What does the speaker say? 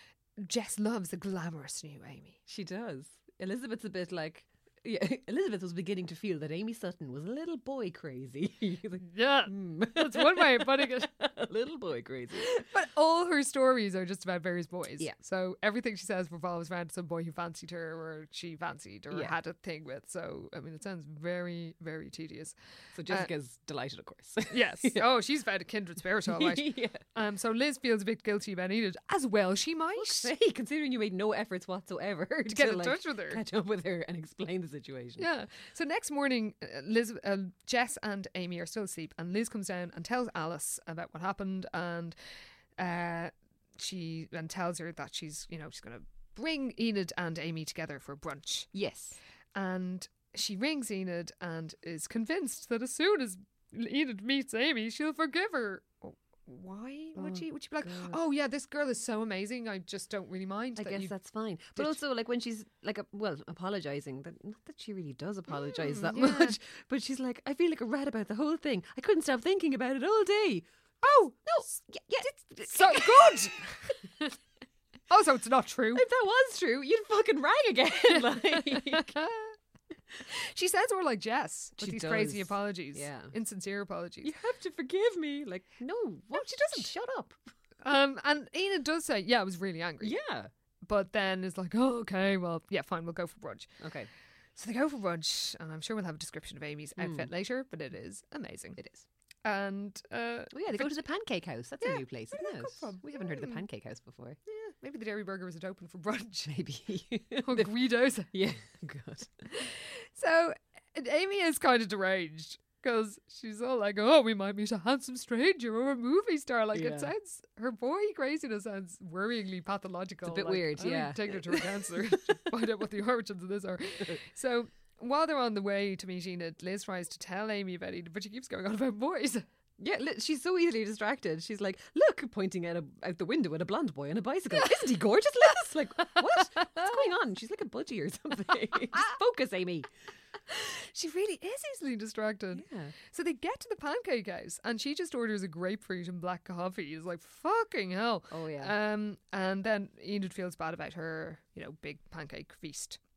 Jess loves a glamorous new Amy. She does. Elizabeth's a bit like. Yeah, Elizabeth was beginning to feel that Amy Sutton was a little boy crazy. Like, Yeah, hmm. that's one way of putting it. a little boy crazy. But all her stories are just about various boys. Yeah. So everything she says revolves around some boy who fancied her or she fancied or Yeah. had a thing with. So, I mean, it sounds very, very tedious. So Jessica's delighted, of course. Yes. Oh, she's found a kindred spirit, all right. yeah. um, so Liz feels a bit guilty about Enid, as well she might. Hey, considering you made no efforts whatsoever to, get in touch with her. catch up with her, and explain the situation. Yeah. So next morning, uh, Liz, uh, Jess, and Amy are still asleep, and Liz comes down and tells Alice about what happened, and uh, she and tells her that she's, you know, she's going to bring Enid and Amy together for brunch, Yes. and she rings Enid and is convinced that as soon as Enid meets Amy, she'll forgive her. Oh, Why would she? Would she be like, "Oh yeah, this girl is so amazing. I just don't really mind." I that guess you that's fine. But also, like when she's like, a, well, apologizing. That not that she really does apologize that Mm, yeah. much, but she's like, I feel like a rat about the whole thing. I couldn't stop thinking about it all day. Oh no! Yeah, yeah. so good." also, it's not true. if that was true, you'd fucking rag again. like, She sounds more like Jess with She these crazy does. apologies, Yeah. insincere apologies. you have to forgive me. Like, no, what? she doesn't. Shut up. Um, and Enid does say, "Yeah, I was really angry," Yeah. but then is like, "Oh, okay, well, yeah, fine, we'll go for brunch." Okay. So they go for brunch, and I'm sure we'll have a description of Amy's outfit later, but it is amazing. Hmm. It is. And uh, Oh yeah, they go to the Pancake House. That's Yeah, a new place, where did isn't that it? come from? We haven't heard of Mm. the Pancake House before. yeah, maybe the dairy burger isn't open for brunch. Maybe. Oh, Guido's. yeah. God. So Amy is kind of deranged. because she's all like, "Oh, we might meet a handsome stranger or a movie star." Like Yeah. it sounds, her boy craziness sounds worryingly pathological. bit Like, weird, I need to yeah. take her to a counselor, to find out what the origins of this are. So. While they're on the way to meet Enid, Liz tries to tell Amy about Enid, but she keeps going on about boys. Yeah, li- she's so easily distracted. She's like, look, pointing out, a, out the window at a blonde boy on a bicycle. Isn't he gorgeous, Liz? Like, what? What's going on? She's like a budgie or something. Just focus, Amy. She really is easily distracted. Yeah. So they get to the pancake house and she just orders a grapefruit and black coffee. It's like, fucking hell. Oh, yeah. Um, and then Enid feels bad about her, you know, big pancake feast.